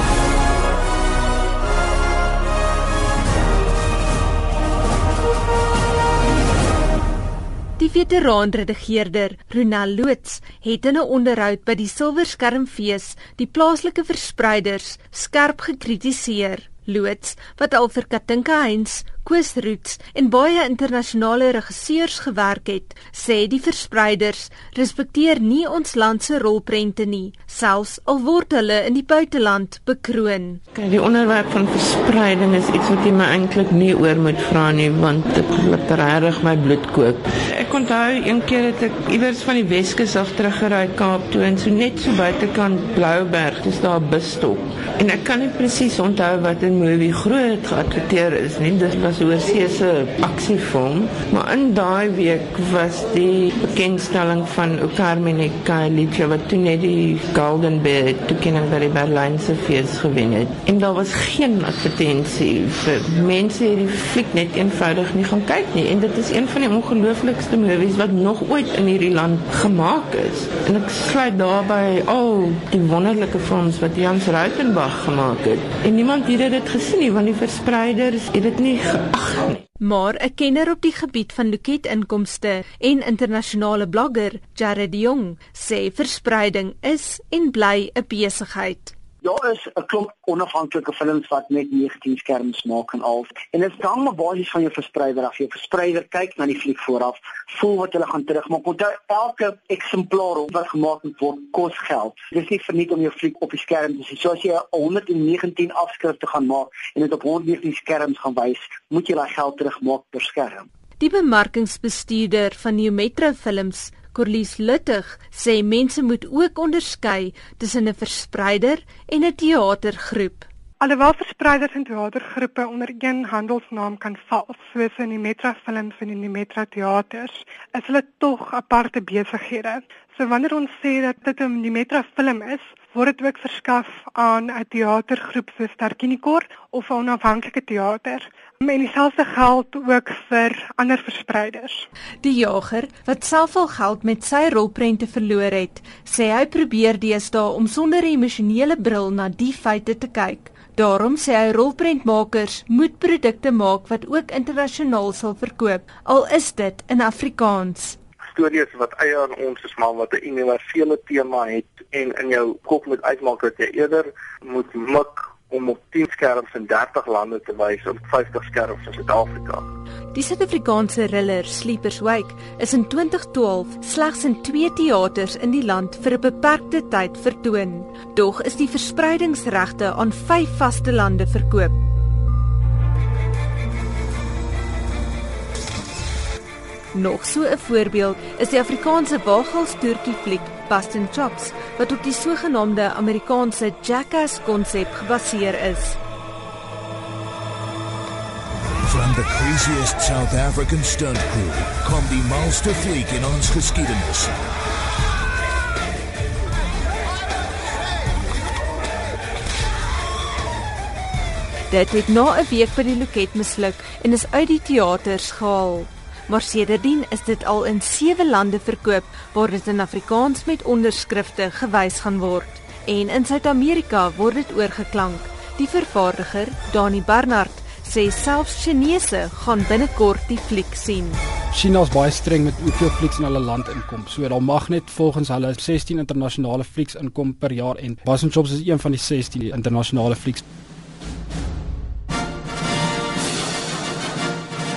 Die veteraanredigeerder, Ronel Loots, het in 'n onderhoud by die Silverskermfees die plaaslike verspreiders skerp gekritiseer. Loots, wat al vir Katinka Heinz, Koos Roots en baie internasionale regisseurs gewerk het, sê die verspreiders respekteer nie ons land se rolprente nie, selfs al word hulle in die buiteland bekroon. Kyk, die onderwerp van verspreiding is iets wat jy my eintlik nie oor moet vra nie, want dit laat regtig my bloed kook. Ek onthou een keer het ek iewers van die Weskus af teruggery Kaap toe en so net so buitekant Blouberg, dis daar 'n busstop. En ek kan nie presies onthou wat 'n movie groot geadverteer is nie. Dit was was oorseese aksiefilm, maar in daai week was die bekendstelling van Carmen Ecaliche wat toe net die Golden Bear toekenning by die Berlynse fees gewen het. En daar was geen advertensie vir mense hierdie fliek net eenvoudig nie gaan kyk nie en dit is een van die ongelooflikste movies wat nog ooit in hierdie land gemaak is. En ek sluit daarbey al oh, die wonderlike films wat Jans Rautenbach gemaak het. En niemand het dit gesien nie want die verspreiders het dit nie Ag. Maar 'n kenner op die gebied van loketinkomste en internasionale blogger, Jared Jong, sê verspreiding is en bly 'n besigheid. Daar is 'n klomp onafhanklike films wat net 19 skerms maak en al. En dit hang maar basies van jou verspreider af. Jou verspreider kyk na die fliek vooraf, voel wat hulle gaan terugmaak. Onthou elke eksemplaar wat gemaak word kos geld. Dit is nie verniet om jou fliek op die skerm te sien. So as jy 119 afskrifte gaan maak en dit op 119 skerms gaan wys, moet jy daai geld terugmaak per skerm. Die bemarkingsbestuurder van New Metro Films Corlies Luttig sê mense moet ook onderskei tussen 'n verspreider en 'n teatergroep. Alhoewel verspreiders en teatergroepe onder een handelsnaam kan val, soos in die Metra Films en in die Metra Teaters, is hulle tog aparte besighede. So wanneer ons sê dat dit 'n Metra Film is, word dit ook verskaf aan 'n teatergroep soos Tarkinikor of 'n onafhanklike teater. En dieselfde geld ook vir ander verspreiders. Die jager wat self al geld met sy rolprente verloor het, sê hy probeer deesdae om sonder 'n emosionele bril na die feite te kyk. Daarom sê hy rolprentmakers moet produkte maak wat ook internasionaal sal verkoop, al is dit in Afrikaans. Stories wat eie aan ons is, maar wat 'n universele tema het en in jou kop moet uitmaak dat jy eerder moet mik om op 10 skerms in 30 lande te wys of 50 skerms in Suid-Afrika. Die Suid-Afrikaanse thriller Sleepers Wake is in 2012 slegs in 2 teaters in die land vir 'n beperkte tyd vertoon. Dog is die verspreidingsregte aan 5 vaste lande verkoop. Nog so 'n voorbeeld is die Afrikaanse waaghalstoertjie fliek Boston Chops wat op die sogenaamde Amerikaanse Jackass konsep gebaseer is. From the craziest South African stunt crew kom die monster fliek in ons geskiedenis. Dit het na 'n week by die loket misluk en is uit die teaters gehaal. Maar sedertdien is dit al in 7 lande verkoop waar dit in Afrikaans met onderskrifte gewys gaan word. En in Suid-Amerika word dit oorgeklank. Die vervaardiger, Dani Barnard, sê selfs Chinese gaan binnekort die fliek sien. China is baie streng met hoeveel flieks in hulle land inkom. So daar mag net volgens hulle 16 internasionale flieks inkom per jaar en Boston Jobs is een van die 16 internasionale flieks.